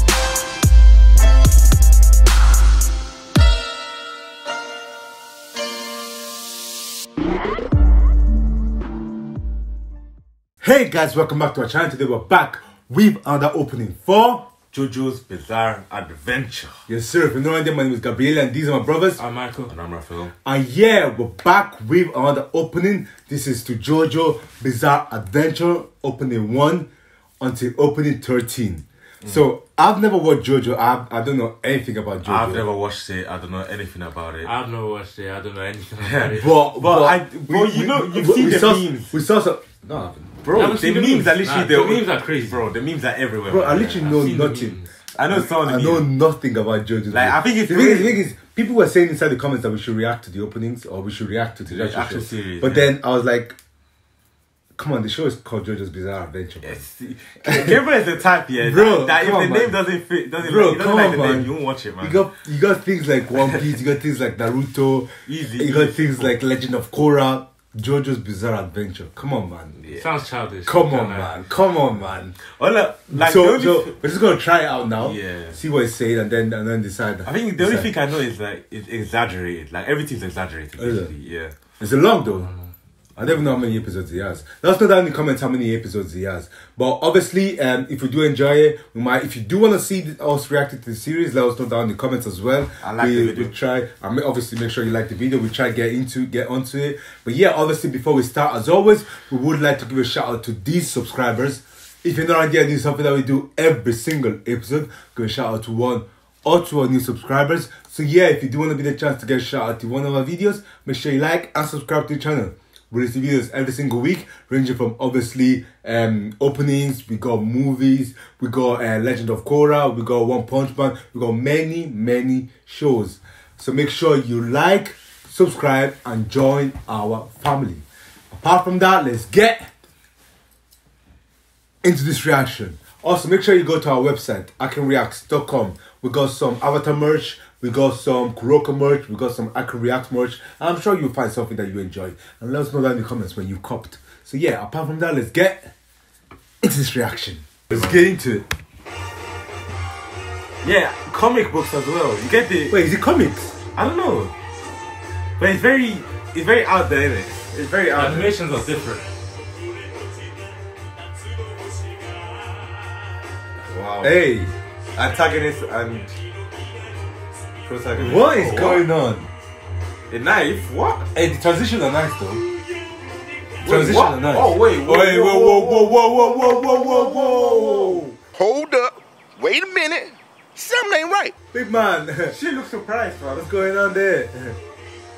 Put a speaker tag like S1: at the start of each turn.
S1: Hey guys, welcome back to our channel. Today we're back with another opening for
S2: JoJo's Bizarre Adventure.
S1: Yes sir, if you know anything, my name is Gabriel and these are my brothers.
S2: I'm Michael. And I'm Raphael.
S1: And yeah, we're back with another opening. This is to JoJo Bizarre Adventure opening 1 until opening 13. Mm. So I've never watched JoJo. I, I don't know anything about JoJo.
S2: I've never watched it. I don't know anything about it.
S3: I've never watched it. I don't know anything about it.
S1: But,
S2: But I- but you know, you've seen the
S1: saw,
S2: memes.
S1: We saw some. No, I haven't.
S3: I
S2: Bro, the
S3: the
S2: memes,
S3: memes.
S2: are literally
S3: Nah,
S2: the,
S3: the memes are crazy.
S2: Bro, the memes are everywhere.
S1: Bro, I
S2: man.
S1: literally
S3: I've
S1: know
S3: seen the
S1: nothing.
S2: I know some of
S1: I know
S2: memes.
S1: nothing about JoJo.
S2: Like, I think it's
S1: the thing, is, the
S2: really-
S1: thing is, people were saying inside the comments that we should react to the openings or we should react to the
S2: The
S1: actual,
S2: actual
S1: show.
S2: series,
S1: But
S2: yeah.
S1: then I was like, come on, the show is called JoJo's Bizarre Adventure. bro.
S2: Yes. Gabriel is the type, yeah.
S1: Bro,
S2: that, that if
S1: come
S2: the
S1: on,
S2: name
S1: man.
S2: doesn't fit, doesn't,
S1: Bro,
S2: like, doesn't
S1: come
S2: like
S1: on,
S2: the
S1: man.
S2: name, you won't watch it, man.
S1: You got you got things like One Piece, you got things like Naruto,
S2: Easy,
S1: you got
S2: easy.
S1: things like Legend of Korra, JoJo's Bizarre Adventure. Come on, man.
S2: Yeah.
S3: Sounds childish.
S1: Come on, man. Come on, man.
S2: Oh, look, like,
S1: so,
S2: only
S1: so we're just gonna try it out now.
S2: Yeah.
S1: See what it's saying, and then and then decide.
S2: I think the only thing I know is like it's exaggerated. Like everything's exaggerated. Basically. Yeah.
S1: Is it long though? I don't even know how many episodes he has. Let us know down in the comments how many episodes he has. But obviously, um, if you do enjoy it, we might. If you do want to see us reacting to the series, let us know down in the comments as well.
S2: I like
S1: we,
S2: the video.
S1: We try. I mean, obviously, make sure you like the video. We try to get into get onto it. But yeah, obviously, before we start, as always, we would like to give a shout out to these subscribers. If you're not idea, this is something that we do every single episode. Give a shout out to one or to our new subscribers. So yeah, if you do want to be the chance to get a shout out to one of our videos, make sure you like and subscribe to the channel. We release videos every single week, ranging from obviously um, openings, we got movies, we got uh, Legend of Korra, we got One Punch Man, we got many, many shows. So make sure you like, subscribe, and join our family. Apart from that, let's get into this reaction. Also, make sure you go to our website, akinreacts.com. We got some Avatar merch, we got some Kuroko merch, we got some Akin React merch. I'm sure you'll find something that you enjoy. And let us know down in the comments when you've copped. So yeah, apart from that, let's get into this reaction. Let's get into it.
S2: Yeah, comic books as well. You get the
S1: Wait, is it comics?
S2: I don't know. But it's very it's very out there, isn't it? It's very out there.
S3: Animations are different.
S2: Wow.
S1: Hey,
S2: Antagonist and protagonist.
S1: what is
S2: Oh,
S1: going on?
S2: A knife? What?
S1: Hey, the transition are nice though. Transition
S2: what?
S1: are nice.
S2: Oh wait, whoa,
S1: Wait, whoa, whoa, whoa, whoa, whoa, whoa, whoa, whoa.
S4: Hold up. Wait a minute. Something ain't right.
S1: Big man,
S2: She looks surprised, man.
S1: what's going on there?